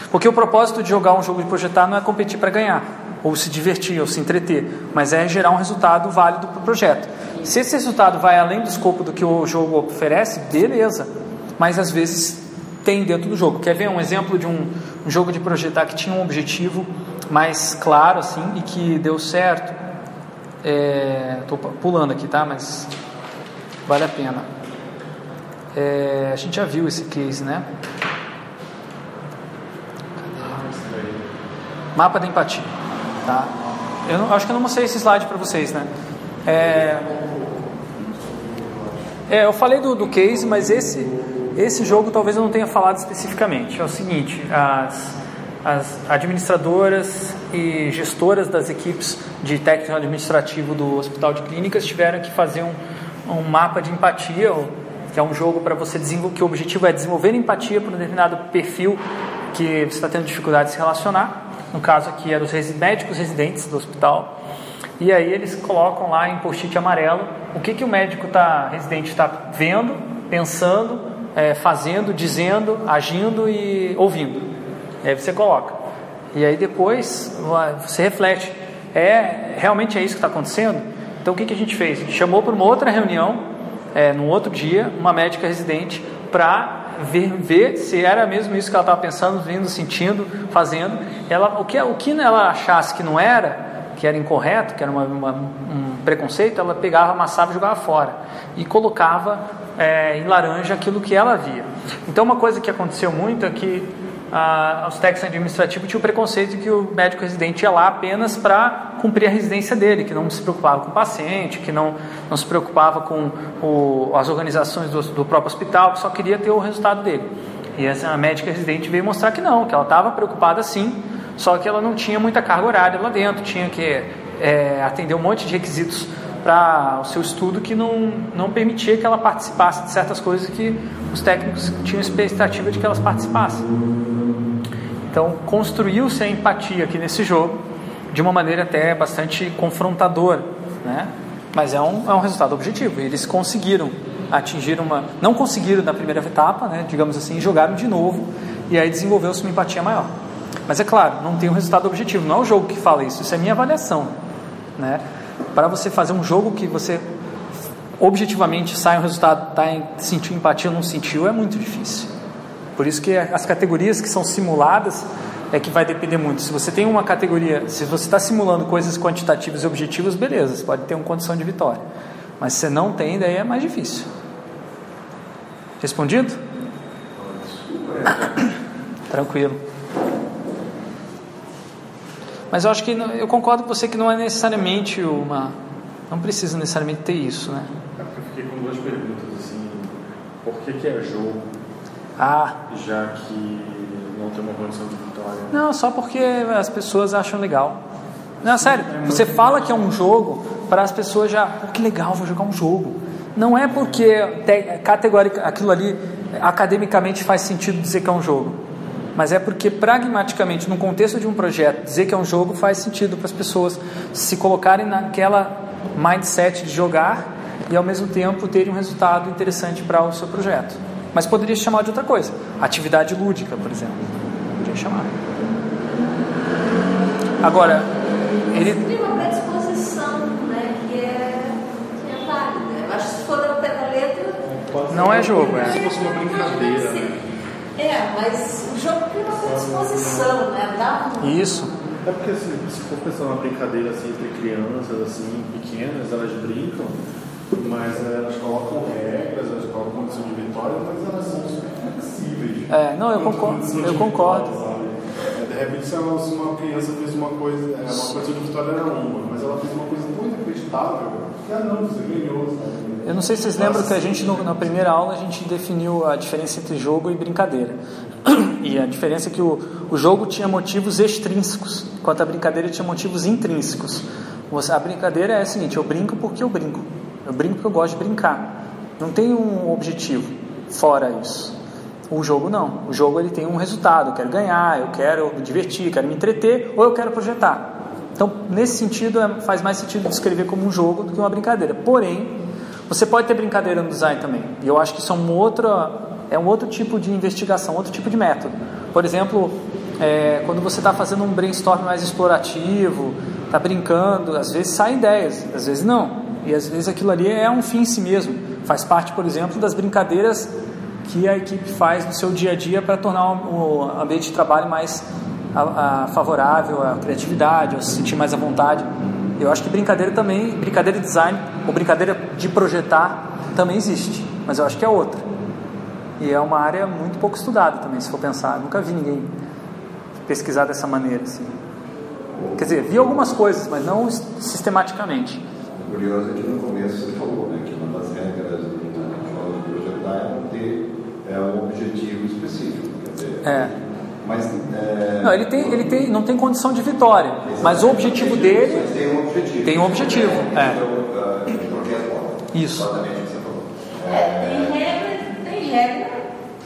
Porque o propósito de jogar um jogo de projetar não é competir para ganhar, ou se divertir, ou se entreter, mas é gerar um resultado válido para o projeto. Se esse resultado vai além do escopo do que o jogo oferece, beleza. Mas às vezes tem dentro do jogo. Quer ver um exemplo de um, um jogo de projetar que tinha um objetivo mais claro assim e que deu certo? Estou pulando aqui, tá? Mas vale a pena. É, a gente já viu esse case, né? Mapa da empatia, tá? Eu não- acho que eu não mostrei esse slide para vocês, né? É, é, eu falei do, do case, mas esse, esse jogo talvez eu não tenha falado especificamente. É o seguinte, as, as administradoras e gestoras das equipes de técnico administrativo do Hospital de Clínicas tiveram que fazer um, um mapa de empatia, que é um jogo para você desenvolver, que o objetivo é desenvolver empatia para um determinado perfil que você está tendo dificuldade de se relacionar. No caso aqui eram os resi- médicos residentes do hospital. E aí eles colocam lá em post-it amarelo o que, que o médico tá, residente está vendo, pensando, eh, fazendo, dizendo, agindo e ouvindo. E aí você coloca. E aí depois você reflete. É realmente é isso que está acontecendo? Então o que, que a gente fez? A gente chamou para uma outra reunião, é, num outro dia, uma médica residente para ver, ver se era mesmo isso que ela estava pensando, vendo, sentindo, fazendo. Ela, o, que, o que ela achasse que não era, que era incorreto, que era uma- uma- um preconceito, ela pegava, amassava e jogava fora. E colocava é, em laranja aquilo que ela via. Então, uma coisa que aconteceu muito é que ah, os técnicos administrativos tinham o preconceito que o médico residente ia lá apenas para cumprir a residência dele, que não se preocupava com o paciente, que não, não se preocupava com o, as organizações do, do próprio hospital, que só queria ter o resultado dele. E essa a médica residente veio mostrar que não, que ela estava preocupada sim, só que ela não tinha muita carga horária lá dentro, tinha que é, atender um monte de requisitos para o seu estudo que não, não permitia que ela participasse de certas coisas que os técnicos tinham expectativa de que elas participassem. Então, construiu-se a empatia aqui nesse jogo de uma maneira até bastante confrontadora, né? Mas é um, é um resultado objetivo. Eles conseguiram atingir uma. Não conseguiram na primeira etapa, né? Digamos assim, jogaram de novo e aí desenvolveu-se uma empatia maior. Mas é claro, não tem um resultado objetivo. Não é o jogo que fala isso. Isso é minha avaliação, né? Para você fazer um jogo que você objetivamente sai um resultado, tá em, sentiu empatia ou não sentiu, é muito difícil. Por isso que as categorias que são simuladas é que vai depender muito. Se você tem uma categoria, se você está simulando coisas quantitativas e objetivas, beleza, você pode ter uma condição de vitória. Mas se você não tem, daí é mais difícil. Respondido? Tranquilo. Mas eu acho que eu concordo com você que não é necessariamente uma, não precisa necessariamente ter isso, né? É porque eu fiquei com duas perguntas, assim, por que que é jogo, Ah, já que não tem uma condição de vitória? Não, só porque as pessoas acham legal. Não, sério, você fala que é um jogo para as pessoas já, pô, que legal, vou jogar um jogo. Não é porque te- categorica, aquilo ali academicamente faz sentido dizer que é um jogo, mas é porque pragmaticamente, no contexto de um projeto, dizer que é um jogo faz sentido para as pessoas se colocarem naquela mindset de jogar e ao mesmo tempo terem um resultado interessante para o seu projeto. Mas poderia chamar de outra coisa, atividade lúdica, por exemplo. Podia chamar. Agora, ele Tem uma predisposição, né, que é, que é válida. Eu acho que se for pé da letra. Não é jogo, é. Se fosse uma brincadeira, né? É, mas o jogo tem uma predisposição, né? Dá um. Isso. É porque assim, se for pensar numa brincadeira assim, entre crianças assim, pequenas, elas brincam, mas elas colocam regras, elas colocam condição de vitória, mas elas são super flexíveis. É, não, eu concordo, eu concordo. vitória? É, de repente, se uma criança fez uma coisa, é, uma condição de vitória era uma, mas ela fez uma coisa tão inacreditável ganhou, sabe? Eu não sei se vocês lembram que a gente, no- na primeira aula, a gente definiu a diferença entre jogo e brincadeira. E a diferença é que o, o jogo tinha motivos extrínsecos, enquanto a brincadeira tinha motivos intrínsecos. A brincadeira é a seguinte: eu brinco porque eu brinco. Eu brinco porque eu gosto de brincar. Não tem um objetivo fora isso. O jogo não. O jogo ele tem um resultado. Eu quero ganhar, eu quero me divertir, quero me entreter ou eu quero projetar. Então, nesse sentido, é, faz mais sentido descrever como um jogo do que uma brincadeira. Porém, você pode ter brincadeira no design também. E eu acho que isso é um outro, é um outro tipo de investigação, outro tipo de método. Por exemplo, é, quando você está fazendo um brainstorm mais explorativo, está brincando, às vezes saem ideias, às vezes não. E às vezes aquilo ali é um fim em si mesmo. Faz parte, por exemplo, das brincadeiras que a equipe faz no seu dia a dia para tornar o ambiente de trabalho mais a, a favorável à criatividade, a se sentir mais à vontade. Eu acho que brincadeira também, brincadeira de design ou brincadeira de projetar também existe, mas eu acho que é outra. E é uma área muito pouco estudada também, se for pensar. Eu nunca vi ninguém pesquisar dessa maneira. Assim. Quer dizer, vi algumas coisas, mas não sistematicamente. O curioso é que no começo você falou né, que uma das regras do projetar é não ter é, um objetivo específico. Quer dizer, é. Mas, é... Não, ele tem, ele tem, não tem condição de vitória, mas o objetivo dele tem um objetivo. Tem um objetivo, é. Isso. É, tem regra, tem regra,